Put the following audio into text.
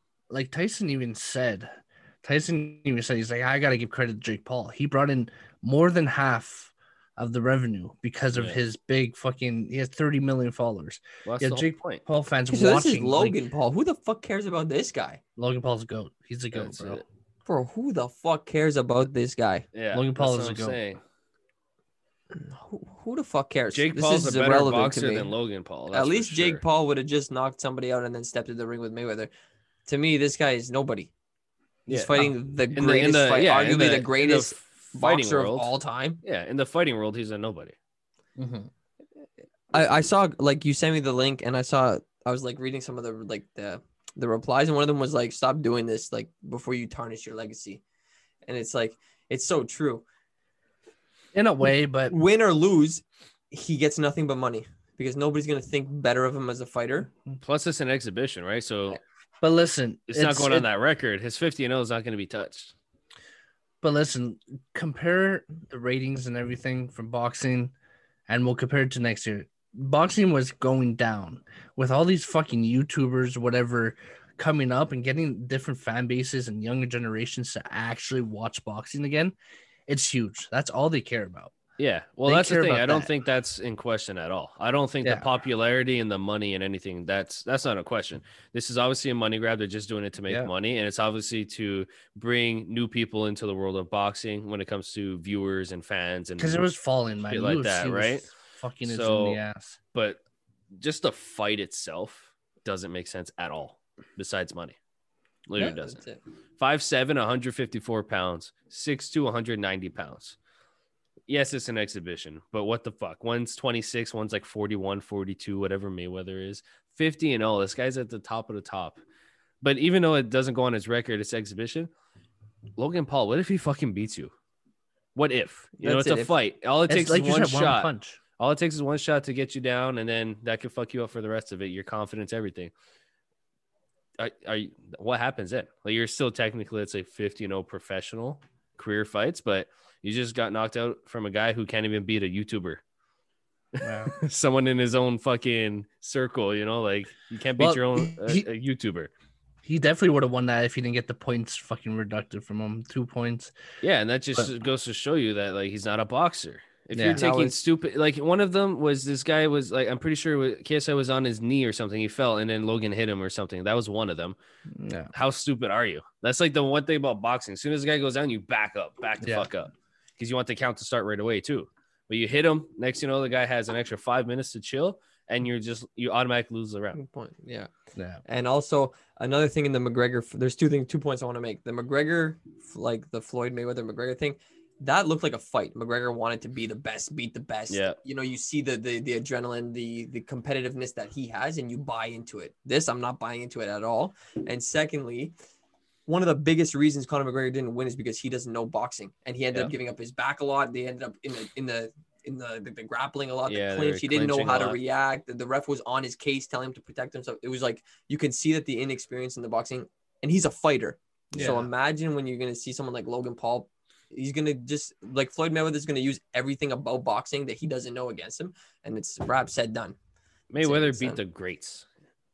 like Tyson even said, Tyson even said he's like, I gotta give credit to Jake Paul. He brought in more than half of the revenue because of Yeah. his big fucking. He has 30 million followers. Well, that's Yeah, the whole Jake point. Paul fans so this is watching. like, Logan Paul. Who the fuck cares about this guy? Logan Paul's a goat. He's a goat, That's bro. it. Bro, who the fuck cares about this guy? Yeah, Logan Paul is that's a what goat. I'm saying. Who, who the fuck cares? Jake this Paul's a is better irrelevant to boxer me. than Logan Paul. At least Jake Paul would have just knocked somebody out and then stepped into the ring with Mayweather. To me, this guy is nobody. He's Yeah. fighting the greatest, fight, arguably the, greatest boxer of all time. Yeah, in the fighting world, he's a nobody. Mm-hmm. I, I saw like you sent me the link and I saw I was like reading some of the like the the replies and one of them was like stop doing this like before you tarnish your legacy, and it's like it's so true. In a way, but Win or lose, he gets nothing but money because nobody's gonna think better of him as a fighter. Plus, it's an exhibition, right? So but listen, it's, not going it- on that record. His 50 and 0 is not going to be touched. But listen, compare the ratings and everything from boxing, and we'll compare it to next year. Boxing was going down with all these fucking YouTubers, whatever, coming up and getting different fan bases and younger generations to actually watch boxing again. It's huge. That's all they care about. Yeah. Well, They that's the care thing. about I don't that. think that's in question at all. I don't think Yeah. the popularity and the money and anything that's that's not a question. This is obviously a money grab. They're just doing it to make Yeah. money, and it's obviously to bring new people into the world of boxing when it comes to viewers and fans. And Because it was falling, man. Shit like that, was right? Fucking is in So- the ass. but just the fight itself doesn't make sense at all. Besides money, literally Yeah, doesn't. that's it. Five seven, 154 pounds, six to 190 pounds. Yes, it's an exhibition, but what the fuck? One's 26, one's like 41, 42, whatever Mayweather is. 50 and all. This guy's at the top of the top. But even though it doesn't go on his record, it's exhibition. Logan Paul, what if he fucking beats you? What if? You That's know, it. it's a If- fight. All it It's takes like is you one said, one shot. punch. All it takes is one shot to get you down, and then that could fuck you up for the rest of it. Your confidence, everything. Are, are you, what happens then? Like you're still technically, let's say, 50 and 0 professional career fights, but you just got knocked out from a guy who can't even beat a YouTuber, Yeah. someone in his own fucking circle. You know, like you can't beat Well, your own a, he- a YouTuber. he definitely would have won that if he didn't get the points fucking reducted from him. Two points. Yeah, and that just But- goes to show you that like he's not a boxer. If Yeah. you're No, taking it's- stupid, like one of them was this guy was like I'm pretty sure it was- KSI was on his knee or something. He fell and then Logan hit him or something. That was one of them. Yeah. How stupid are you? That's like the one thing about boxing. As soon as the guy goes down, you back up, back the Yeah. fuck up, because you want the count to start right away too. But you hit him. Next, you know, the guy has an extra five minutes to chill, and you're just you automatically lose the round. Good point. Yeah. Yeah. And also another thing in the McGregor, there's two things, two points I want to make. The McGregor, like the Floyd Mayweather McGregor thing, that looked like a fight. McGregor wanted to be the best, beat the best. Yeah. You know, you see the the the adrenaline, the the competitiveness that he has, and you buy into it. This, I'm not buying into it at all. And secondly, one of the biggest reasons Conor McGregor didn't win is because he doesn't know boxing, and he ended Yeah. up giving up his back a lot. They ended up in the in the in the, the, the grappling a lot, Yeah, the they clinch. were He didn't know clinching a how to lot. react. The, the ref was on his case, telling him to protect himself. It was like you can see that the inexperience in the boxing, and he's a fighter. So Yeah. imagine when you're gonna see someone like Logan Paul, he's gonna just like Floyd Mayweather's gonna use everything about boxing that he doesn't know against him, and it's rap said done. Mayweather Same, same. beat the greats.